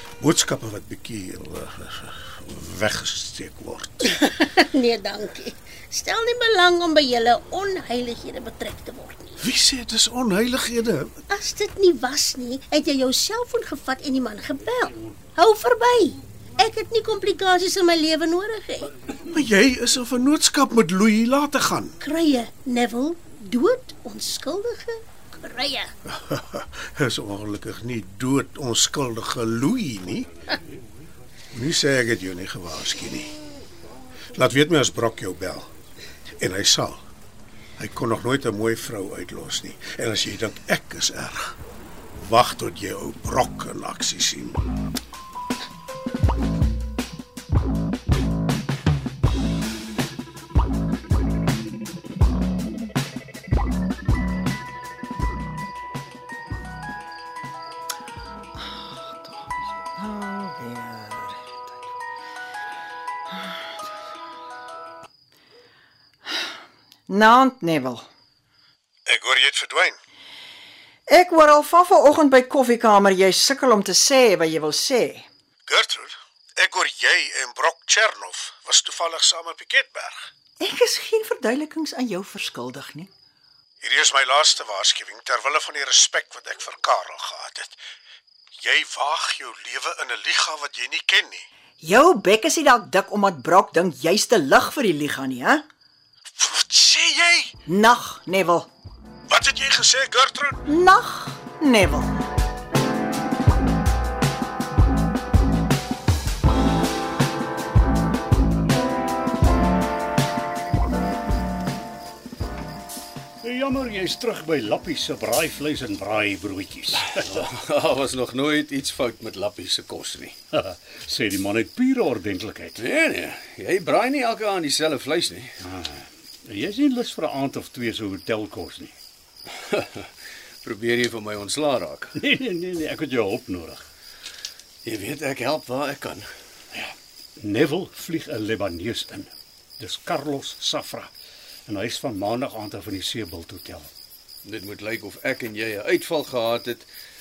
Boodskappe wat bietjie eh, weggesteek word. nee, dankie. Stel nie belang om by julle onheilighede betrek te word nie. Wie sê dis onheilighede? As dit nie was nie, het jy jou selfoon gevat en die man gebel. Hou verby. Ek het nie komplikasies in my lewe nodig nie. Maar jy is 'n vennootskap met Louis laat te gaan. Kruie, Neville, dood onskuldige kruie. Is ongelukkig nie dood onskuldige Louis nie. Nu sê ek dit jou nie gewaarsku nie. Laat weet my as Brok jou bel. En hy sal. Hy kon nog nooit 'n mooi vrou uitlos nie. En as jy dink ek is erg, wag tot jy ou Brok in aksie sien. Naand Neville. Ek hoor jy het verdwyn. Ek hoor al van vanoggend by koffiekamer jy sukkel om te sê wat jy wil sê. Gertrude, ek hoor jy en Brok Chernoff was toevallig saam op Piketberg. Ek is geen verduidelikings aan jou verskuldig nie. Hierdie is my laaste waarskuwing ter wille van die respek wat ek vir Karel gehad het. Jy waag jou lewe in 'n liga wat jy nie ken nie. Jou bek is nie dalk dik omdat Brok dink jy's te lig vir die liga nie, hè? Wat sê jy? Nag, Neville. Wat het jy gesê, Gertrude? Nag, Neville. Jammer, jy's terug by Lappie se braaivleis en braaibroodjies. Daar was nog nooit iets fout met Lappie se kos nie. sê die man uit pure ordentlikheid. Nee nee, jy braai nie elke aand dieselfde vleis nie. Jy's nie lus vir 'n aand of twee se hotelkos nie. Probeer jy vir my ontslaa raak? Nee, nee, nee, nee, ek het jou hulp nodig. Jy weet ek help waar ek kan. Neville vlieg 'n Libanees in. Dis Carlos Safra en hy's van maandag aand af in die Seebult Hotel. Dit moet lyk of ek en jy 'n uitval gehad het.